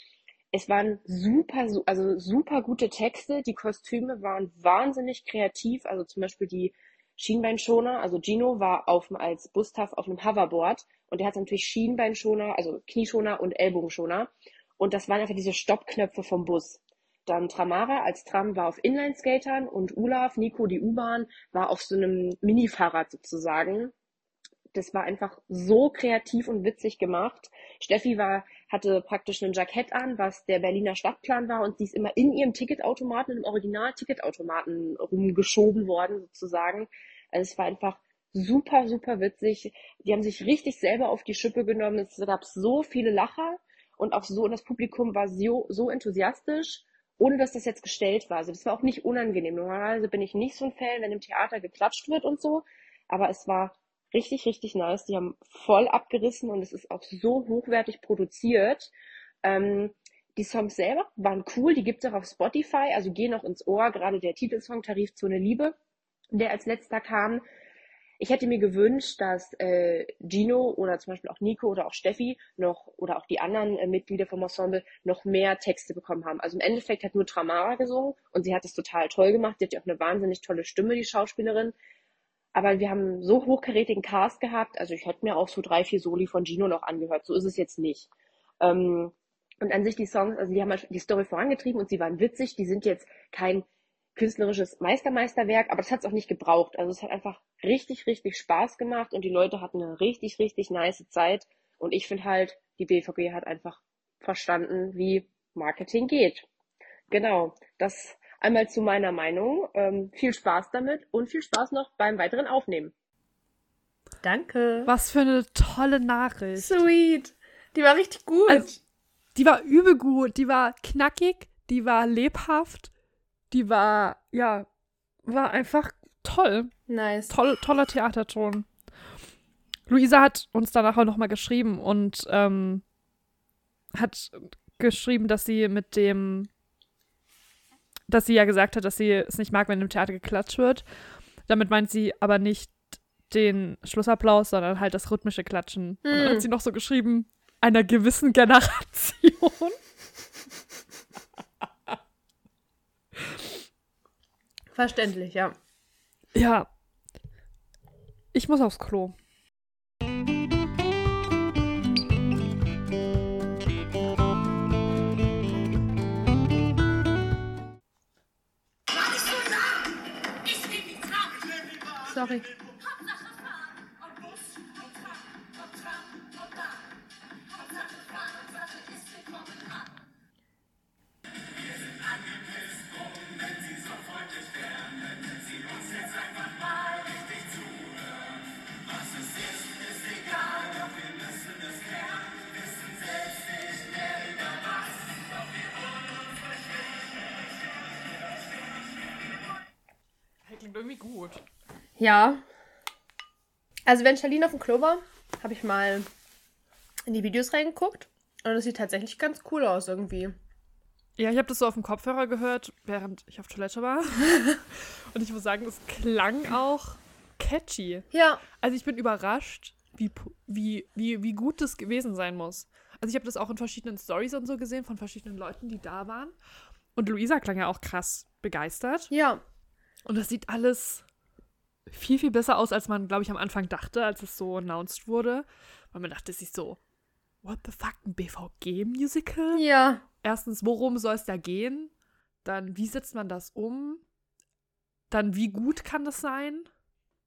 es waren super, also super gute Texte. Die Kostüme waren wahnsinnig kreativ. Also zum Beispiel die Schienbeinschoner. Also Gino war auf, als Bustaff auf einem Hoverboard und der hat natürlich Schienbeinschoner, also Knieschoner und Ellbogenschoner. Und das waren einfach diese Stoppknöpfe vom Bus. Dann Tramara als Tram war auf Inlineskatern und Olaf, Nico, die U-Bahn, war auf so einem Mini-Fahrrad sozusagen das war einfach so kreativ und witzig gemacht. Steffi war, hatte praktisch ein Jackett an, was der Berliner Stadtplan war und sie ist immer in ihrem Ticketautomaten, im Original-Ticketautomaten rumgeschoben worden sozusagen. Also es war einfach super, super witzig. Die haben sich richtig selber auf die Schippe genommen. Es gab so viele Lacher und auch so, und das Publikum war so, so enthusiastisch, ohne dass das jetzt gestellt war. Also das war auch nicht unangenehm. Normalerweise bin ich nicht so ein Fan, wenn im Theater geklatscht wird und so. Aber es war richtig, richtig nice. Die haben voll abgerissen und es ist auch so hochwertig produziert. Ähm, die Songs selber waren cool, die gibt es auch auf Spotify, also gehen auch ins Ohr, gerade der Titelsong Tarifzone Liebe, der als letzter kam. Ich hätte mir gewünscht, dass äh, Gino oder zum Beispiel auch Nico oder auch Steffi noch oder auch die anderen äh, Mitglieder vom Ensemble noch mehr Texte bekommen haben. Also im Endeffekt hat nur Tramara gesungen und sie hat es total toll gemacht. Sie hat ja auch eine wahnsinnig tolle Stimme, die Schauspielerin. Aber wir haben so hochkarätigen Cast gehabt, also ich hätte mir auch so drei, vier Soli von Gino noch angehört. So ist es jetzt nicht. Ähm, und an sich die Songs, also die haben halt die Story vorangetrieben und sie waren witzig. Die sind jetzt kein künstlerisches Meistermeisterwerk, aber das hat es auch nicht gebraucht. Also es hat einfach richtig, richtig Spaß gemacht und die Leute hatten eine richtig, richtig nice Zeit. Und ich finde halt, die BVG hat einfach verstanden, wie Marketing geht. Genau, das Einmal zu meiner Meinung. Ähm, viel Spaß damit und viel Spaß noch beim weiteren Aufnehmen. Danke. Was für eine tolle Nachricht. Sweet. Die war richtig gut. Also, die war übel gut. Die war knackig, die war lebhaft, die war, ja, war einfach toll. Nice. Toll, toller Theaterton. Luisa hat uns danach auch nochmal geschrieben und ähm, hat geschrieben, dass sie mit dem dass sie ja gesagt hat, dass sie es nicht mag, wenn im Theater geklatscht wird. Damit meint sie aber nicht den Schlussapplaus, sondern halt das rhythmische Klatschen. Hm. Und dann hat hm. sie noch so geschrieben, einer gewissen Generation. Verständlich, ja. Ja. Ich muss aufs Klo. Sorry. Klingt irgendwie gut. Ja. Also wenn Charlene auf dem Klo war, habe ich mal in die Videos reingeguckt. Und es sieht tatsächlich ganz cool aus irgendwie. Ja, ich habe das so auf dem Kopfhörer gehört, während ich auf Toilette war. und ich muss sagen, es klang auch catchy. Ja. Also ich bin überrascht, wie, wie, wie, wie gut das gewesen sein muss. Also ich habe das auch in verschiedenen Stories und so gesehen von verschiedenen Leuten, die da waren. Und Luisa klang ja auch krass begeistert. Ja. Und das sieht alles viel, viel besser aus, als man, glaube ich, am Anfang dachte, als es so announced wurde. Weil man dachte sich so, what the fuck, ein BVG-Musical? Ja. Erstens, worum soll es da gehen? Dann, wie setzt man das um? Dann, wie gut kann das sein?